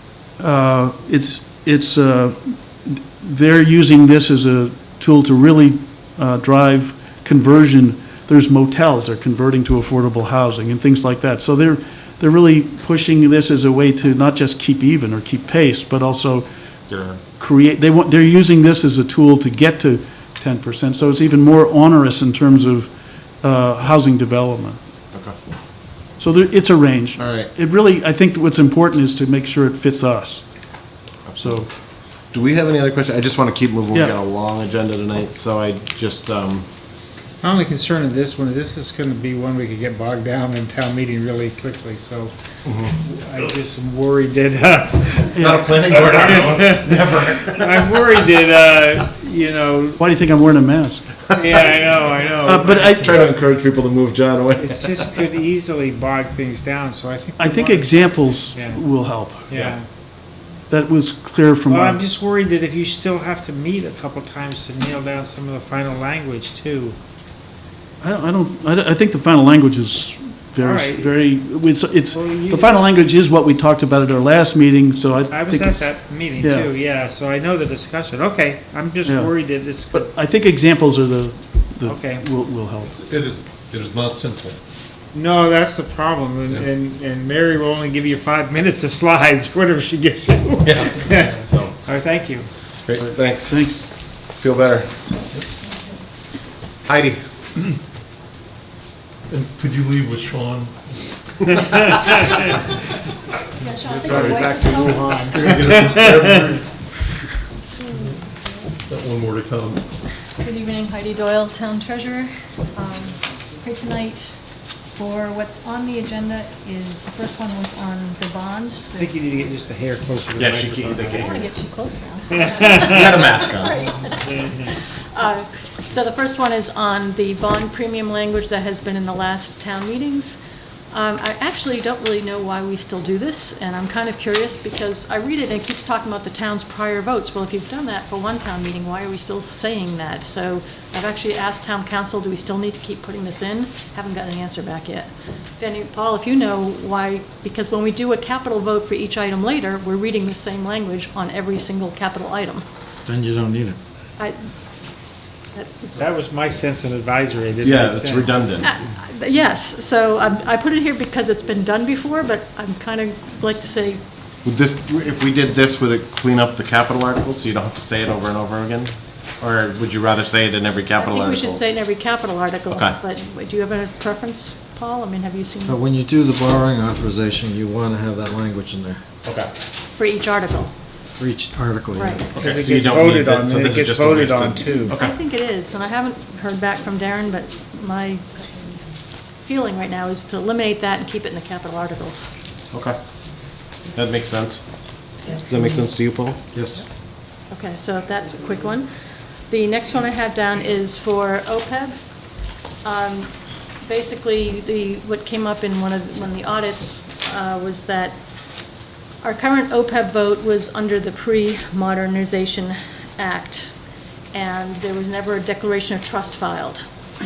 uh, it's, it's, uh, they're using this as a tool to really uh, drive conversion. There's motels they're converting to affordable housing and things like that. So they're, they're really pushing this as a way to not just keep even or keep pace, but also create, they want, they're using this as a tool to get to 10%. So it's even more onerous in terms of uh, housing development. So there, it's a range. All right. It really, I think what's important is to make sure it fits us. So, Do we have any other questions? I just want to keep moving. We Yeah. got a long agenda tonight, so I just, um, My only concern in this one, this is gonna be one we could get bogged down in town meeting really quickly, so I just am worried that, uh, not a planning board. I'm worried that, uh, you know, why do you think I'm wearing a mask? yeah, I know, I Uh, know. But I, Try to encourage people to move John away. It's just could easily bog things down, so I think. I think we want- examples Yeah. will help. Yeah. That was clear from, Well, I'm our- just worried that if you still have to meet a couple times to nail down some of the final language too. I don't- I don't, I don't- I think the final language is All very, right. very, it's, it's- Well, you- the final language is what we talked about at our last meeting, so I I think was at it's. that meeting yeah. too, yeah, so I know the discussion. Okay, I'm just Yeah. worried that this could But I think examples are the, the- Okay. will, will help. It is, it is not simple. No, that's the problem, and, and, and Mary will only give you five minutes of slides, whatever she gives you. All Yeah. So, right, thank you. Great, thanks. Thanks. Feel better. Heidi, and could you leave with Sean? Yeah, Sean, I think sorry, the white- back to Wuhan. Got one more to come. Good evening, Heidi Doyle, Town Treasurer. Um, Here tonight for what's on the agenda is, the first one was on the bonds. I think you need to get just a hair closer to the Yeah, she microphone. can't, they I don't can't. want to get too close now. You got a mask on. Uh, So the first one is on the bond premium language that has been in the last town meetings. Um, I actually don't really know why we still do this, and I'm kind of curious because I read it and it keeps talking about the town's prior votes. Well, if you've done that for one town meeting, why are we still saying that? So I've actually asked town council, do we still need to keep putting this in? Haven't gotten an answer back yet. If any- Paul, if you know why, because when we do a capital vote for each item later, we're reading the same language on every single capital item. Then you don't need it. I, that's- That was my sense of advisory, it didn't Yeah, make it's sense. redundant. Yes, so um, I put it here because it's been done before, but I'm kind of like to say, Would this, if we did this, would it clean up the capital articles, so you don't have to say it over and over again? Or would you rather say it in every I capital think article? we should say in every capital article. Okay. But do you have a preference, Paul? I mean, have you seen But when you do the borrowing authorization, you want to have that language in there Okay. for each article? for each article. yeah. Right. Because Okay, it so you gets don't need voted that, on, so and this it is gets just a voted waste on of- too. I think it is, and I haven't heard back from Darren, but my feeling right now is to eliminate that and keep it in the capital articles. Okay. That makes sense. Does that make sense to you, Paul? Yes. Okay, so that's a quick one. The next one I have down is for OPEB. Um, Basically, the, what came up in one of, one of the audits uh, was that our current OPEB vote was under the Pre-Modernization Act, and there was never a declaration of trust filed.